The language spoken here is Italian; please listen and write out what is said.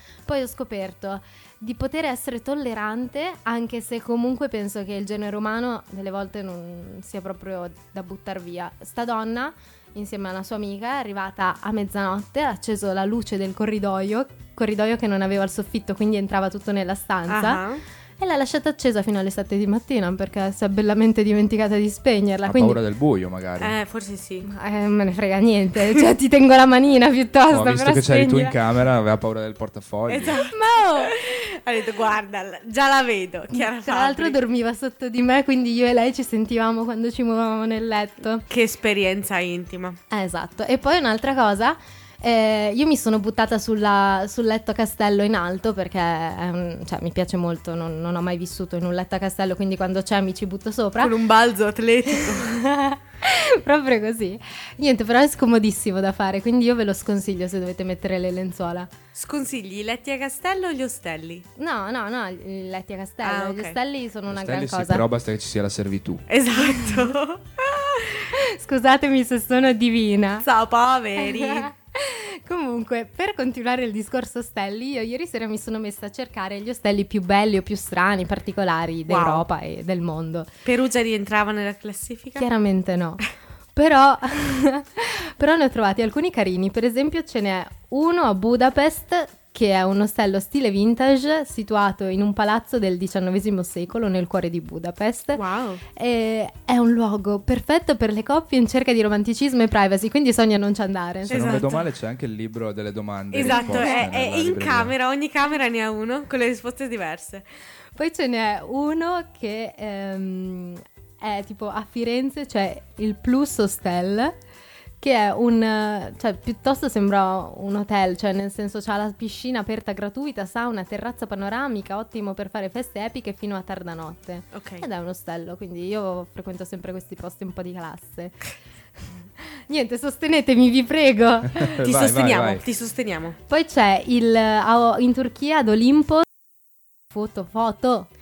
Poi ho scoperto di poter essere tollerante, anche se comunque penso che il genere umano delle volte non sia proprio da buttare via. Sta donna, insieme a una sua amica, è arrivata a mezzanotte, ha acceso la luce del corridoio, corridoio che non aveva il soffitto, quindi entrava tutto nella stanza. Ah. E l'ha lasciata accesa fino alle 7 di mattina perché si è bellamente dimenticata di spegnerla. Ha quindi paura del buio, magari. Eh, forse sì. eh, me ne frega niente, cioè ti tengo la manina piuttosto. Ho visto che c'eri tu in camera, aveva paura del portafogli. Esatto. Ma oh, Ha detto, guarda, già la vedo. Chiara tra l'altro dormiva sotto di me, quindi io e lei ci sentivamo quando ci muovevamo nel letto. Che esperienza intima. Eh, esatto. E poi un'altra cosa, eh, io mi sono buttata sulla- sul letto a castello in alto perché un- cioè, mi piace molto, non, non ho mai vissuto in un letto a castello, quindi quando c'è mi ci butto sopra. Con un balzo atletico. Proprio così. Niente, però è scomodissimo da fare, quindi io ve lo sconsiglio se dovete mettere le lenzuola. Sconsigli i letti a castello o gli ostelli? No, no, no, i letti a castello. Ah, ok. Gli ostelli sono una Stelli gran sì, cosa. però basta che ci sia la servitù. Esatto. Scusatemi se sono divina. Ciao poveri. Comunque, per continuare il discorso ostelli, io ieri sera mi sono messa a cercare gli ostelli più belli o più strani, particolari Wow. d'Europa e del mondo. Perugia rientrava nella classifica? Chiaramente no. Però, però ne ho trovati alcuni carini. Per esempio, ce n'è uno a Budapest che è un ostello stile vintage situato in un palazzo del XIX secolo nel cuore di Budapest. Wow. E è un luogo perfetto per le coppie in cerca di romanticismo e privacy, quindi sogna non ci andare. Se non Esatto. vedo male c'è anche il libro delle domande. Esatto, è, è in libreria. camera, ogni camera ne ha uno con le risposte diverse. Poi ce n'è uno che ehm, è tipo a Firenze, c'è il Plus Hostel, che è un, cioè piuttosto sembra un hotel, cioè nel senso c'ha la piscina aperta gratuita, sauna, terrazza panoramica, ottimo per fare feste epiche fino a tarda notte. Ok. Ed è un ostello, quindi io frequento sempre questi posti un po' di classe. Niente, sostenetemi, vi prego. Ti Vai, sosteniamo, vai, vai. ti sosteniamo. Poi c'è il, a- in Turchia ad Olimpo, foto, foto.